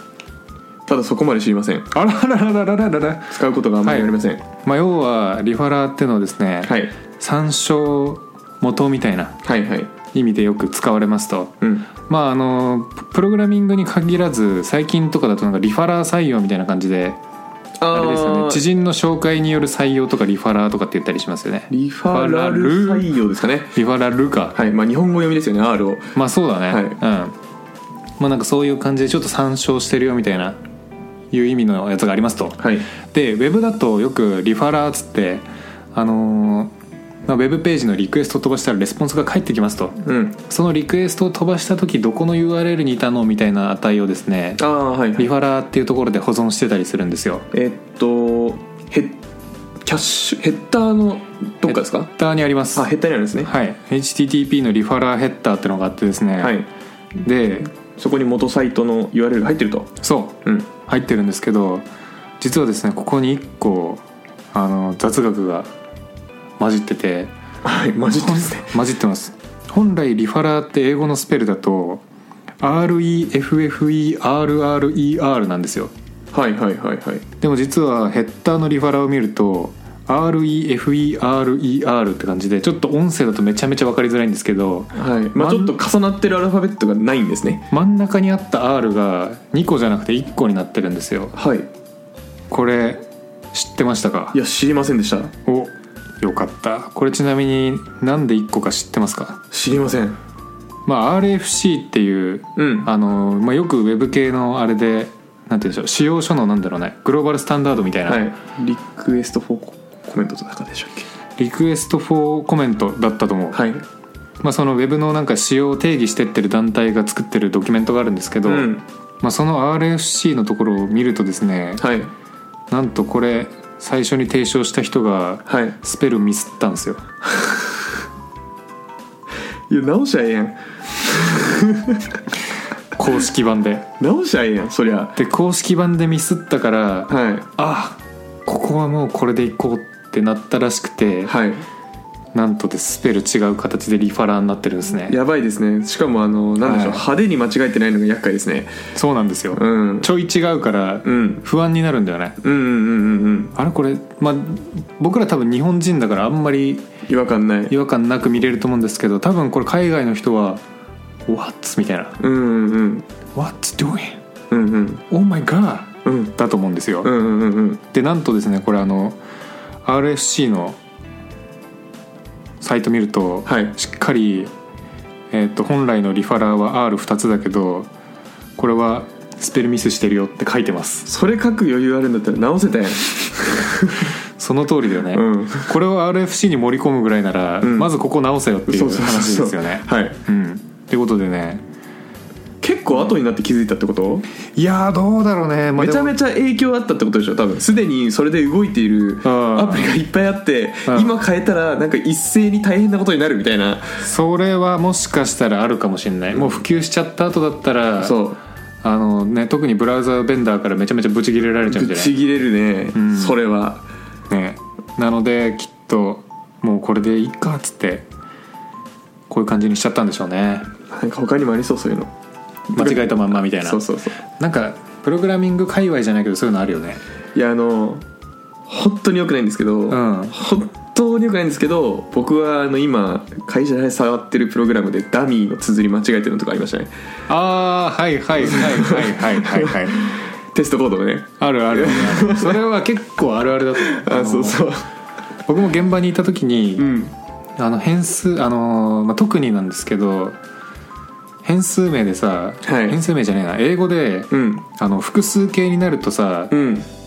ただそこまで知りませんあらららららららら使うことがあんまりありませんまあ要はリファラーってのはですね、はい参照元みたいなはいはい意味でよく使われますとうんまああのプログラミングに限らず最近とかだとなんかリファラー採用みたいな感じであれですよねー知人の紹介による採用とかリファラーとかって言ったりしますよねリファラル採用ですかねリファラルかはいまあ日本語読みですよね R をまあそうだね、はいうんまあなんかそういう感じでちょっと参照してるよみたいないう意味のやつがありますとはいでウェブだとよくリファラーっつってあのーまあ、ウェブページのリクエストを飛ばしたらレスポンスが返ってきますとうんそのリクエストを飛ばした時どこの URL にいたのみたいな値をですねああはいはリいファラーっていうところで保存してたりするんですよえっとヘッキャッシュヘッダーのどっかですかヘッダーにありますあはいヘッダーにあるんですねは HTTP のリファラーヘッダーってのがあってですね、い、でそこに元サイトの URL が入ってるとそううん入ってるんですけど実はですねここに1個あの雑学が混じっててはいマジですね混じってます本来リファラーって英語のスペルだと REFFERRER なんですよはいはいはいはいでも実はヘッダーのリファラーを見ると REFERER って感じでちょっと音声だとめちゃめちゃ分かりづらいんですけどはいまあちょっと重なってるアルファベットがないんですね真ん中にあった R が2個じゃなくて1個になってるんですよはいこれ知ってましたかいや知りませんでしたおよかったこれちなみになんで1個か知ってますか、知りませんまあ、RFC っていううんあの、まあ、よくウェブ系のあれでなんて言うんでしょう使用書のなんだろうねグローバルスタンダードみたいな、はいリクエストフォーコメントとかでしたっけリクエストフォーコメントだったと思う、はいまあ、そのウェブのなんか使用を定義してってる団体が作ってるドキュメントがあるんですけど、うんまあ、その RFC のところを見るとですねはいなんとこれ最初に提唱した人がはいスペルミスったんですよいや直しゃええやん公式版で直しゃええやんそりゃで公式版でミスったからはあここはもうこれでいこうってなったらしくていはいなんとですスペル違う形でリファラーになってるんですねやばいですねしかもあのなんでしょう、はい派手に間違えてないのが厄介ですねそうなんですようんちょい違うからうん不安になるんだよねうんうんうんうんあれこれまあ僕ら多分日本人だからあんまり違和感ない違和感なく見れると思うんですけど多分これ海外の人は「What?」みたいなうんうんうん「What's doing?Oh うんうん my god!」うんだと思うんですよ、うんうんうんうんでなんとですねこれあの RFC のサイト見ると、はいしっかり、えー、と本来のリファラーは R2 つだけどこれはスペルミスしてるよって書いてますそれ書く余裕あるんだったら直せたやんその通りだよね、うんこれを RFC に盛り込むぐらいなら、んまずここ直せよっていそううそう話そですうそようねはいうんってことでね結構後になって気づいたってこといやーどうだろうね、まあめでちゃもめちゃ影響あったってことでしょ多分すでにそれで動いていうるんアプリがいっぱいあってうん今変えたらなんか一斉に大変なことになるみたいなそれはもしかしたらあるかもしれないもう普及しちゃった後だったらそうあのね特にブラウザーベンダーからめちゃめちゃブチ切れられちゃうんじぶゃち切れるね、んそれはない、ね、なのできっともうこれでいいかっつってこういう感じにしちゃったんでしょうねなんか他にもありそうそういうの間違えたまんまみたいなそうそうそうなんかプログラミング界隈じゃないけどそういうのあるよねいやあの本当に良くないんですけど、ん本当に良くないんですけど僕はあの今会社で触ってるプログラムでダミーの綴り間違えてるのとかありましたねああはいはいはいはいはいはいはいテストコードのね あるあるあるそれは結構あるあるだったあそうそう僕も現場にいた時に、うんあの変数あのー、まあ、特になんですけど変数名でさ、はい変数名じゃねえな英語で、うんあの複数形になるとさ、うん